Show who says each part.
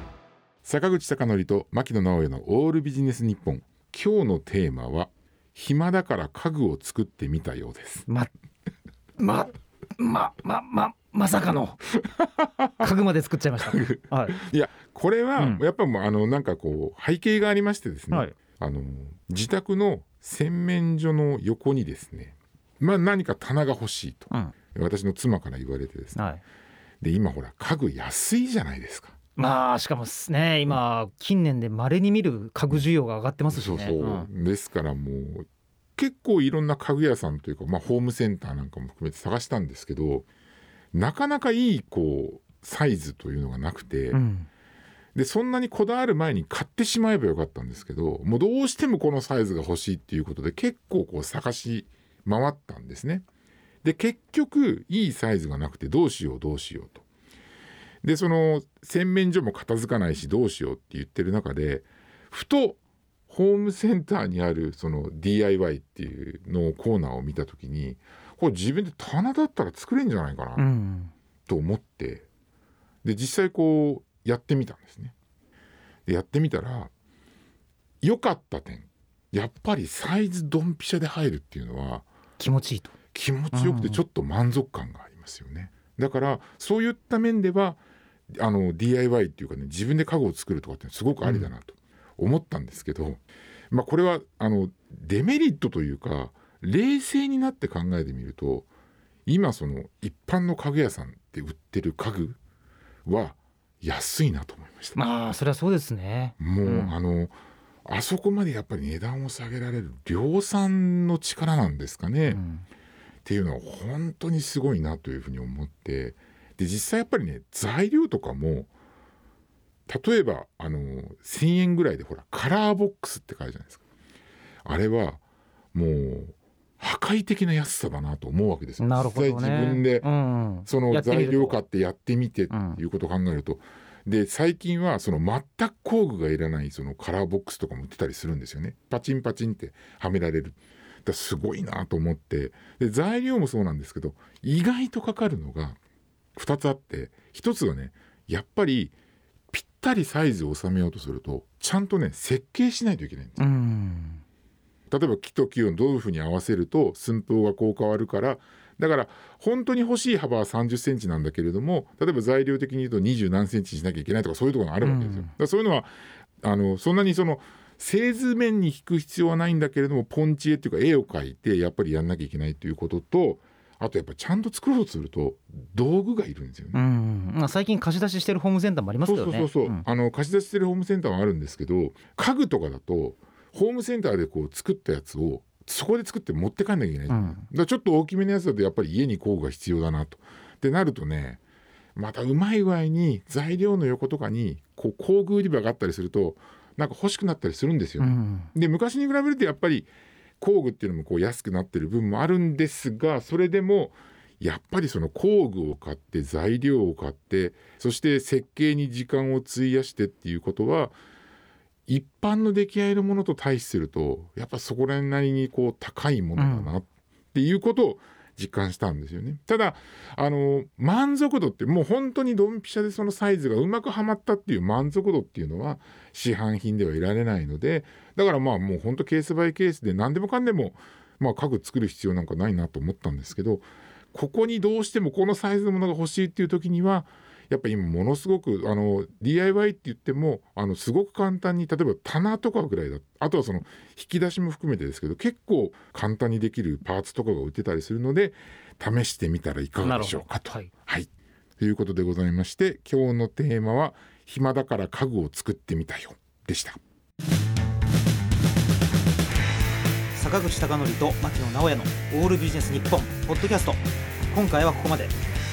Speaker 1: 坂口孝則と牧野直哉のオールビジネス日本。今日のテーマは暇だから家具を作ってみたようです。
Speaker 2: ままままままさかの家具まで作っちゃいました。はい。
Speaker 1: いやこれは
Speaker 2: うん。
Speaker 1: やっぱもうあのなんかこう背景がありましてですね、
Speaker 2: はい。
Speaker 1: あの自宅の洗面所の横にですねまあ何か棚が欲しいと。
Speaker 2: うん。
Speaker 1: 私の妻から言われてですね。
Speaker 2: はい。
Speaker 1: で今ほら家具安いじゃないですか。
Speaker 2: まあしかもすね今近年で稀に見る家具需要が上がってますしね。
Speaker 1: そうそう、ですからもう結構いろんな家具屋さんというか、まあ、ホームセンターなんかも含めて探したんですけどなかなかいいこうサイズというのがなくて、
Speaker 2: うん。
Speaker 1: でそんなにこだわる前に買ってしまえばよかったんですけどもうどうしてもこのサイズが欲しいっていうことで結構こう探し回ったんですね。で結局いいサイズがなくてどうしようどうしようと。でその洗面所も片付かないしどうしようって言ってる中でふとホームセンターにあるその DIY っていうのコーナーを見た時にこれ自分で棚だったら作れるんじゃないかな、
Speaker 2: うん
Speaker 1: と思ってで実際こうやってみたんですね。でやってみたら良かった点やっぱりサイズドンピシャで入るっていうのは
Speaker 2: 気持ちいいと
Speaker 1: 気持ちよくてちょっと満足感がありますよね。だからそういった面ではあの DIY っていうかね自分で家具を作るとかってすごくありだなと思ったんですけど、まあこれはあのデメリットというか冷静になって考えてみると今その一般の家具屋さんで売ってる家具は安いなと思いました。
Speaker 2: まあそれはそうですね
Speaker 1: もう、
Speaker 2: うん
Speaker 1: あのあそこまでやっぱり値段を下げられる量産の力なんですかね、っ
Speaker 2: うん。
Speaker 1: ていうのは本当にすごいなというふうに思って。で実際やっぱりね材料とかも例えばあの1,000円ぐらいでほらカラーボックスって書いてあるじゃないですか。あれはもう破壊的な安さだなと思うわけですよ。
Speaker 2: ね。
Speaker 1: 実際自分で
Speaker 2: うん
Speaker 1: その材料買ってやってみてっていうことを考えると、で最近はその全く工具がいらないそのカラーボックスとかも売ってたりするんですよね。パチンパチンってはめられる。だすごいなと思って。で材料もそうなんですけど意外とかかるのが2つあって1つはねやっぱりぴったりサイズを収めようとするとちゃんとね設計しないといけないんですよ。
Speaker 2: うん。
Speaker 1: 例えば木と木をどういうふうに合わせると寸法がこう変わるからだから本当に欲しい幅は3 0センチなんだけれども例えば材料的に言うと20何センチにしなきゃいけないとかそういうところがあるわけですよ。
Speaker 2: うん。
Speaker 1: そういうのはあのそんなにその製図面に引く必要はないんだけれどもポンチ絵っていうか絵を描いてやっぱりやんなきゃいけないということとあとやっぱちゃんと作ろうとすると道具がいるんですよね。
Speaker 2: うんまあ最近貸し出ししてるホームセンターもあります
Speaker 1: そう
Speaker 2: けどね。
Speaker 1: そうそうそう、
Speaker 2: ん。
Speaker 1: あの貸し出ししてるホームセンターはあるんですけど家具とかだとホームセンターでこう作ったやつをそこで作って持って帰んなきゃいけない、
Speaker 2: うん。
Speaker 1: らちょっと大きめのやつだとやっぱり家に工具が必要だなと。ってなるとねまたうまい具合に材料の横とかにこう工具売り場があったりするとなんか欲しくなったりするんですよ。ね。
Speaker 2: うん。
Speaker 1: で昔に比べるとやっぱり工具っていうのもこう安くなってる部分もあるんですがそれでもやっぱりその工具を買って材料を買ってそして設計に時間を費やしてっていうことは一般の出来合いのものと対比するとやっぱそこら辺なりにこう高いものだなっていうことを実感したんですよね。ただあの満足度ってもう本当にドンピシャでそのサイズがうまくはまったっていう満足度っていうのは市販品ではいられないのでだからまあもう本当ケースバイケースで何でもかんでもまあ家具作る必要なんかないなと思ったんですけどここにどうしてもこのサイズのものが欲しいっていう時にはやっぱ今ものすごくあの DIY って言ってもあのすごく簡単に例えば棚とかぐらいだあとはその引き出しも含めてですけど結構簡単にできるパーツとかが売ってたりするので試してみたらいかがでしょうかと。
Speaker 2: はい。
Speaker 1: はい、ということでございまして今日のテーマは「暇だから家具を作ってみたよ」でした。
Speaker 2: 坂口孝則と牧野直哉のオールビジネス日本ポッドキャスト。今回はここまで。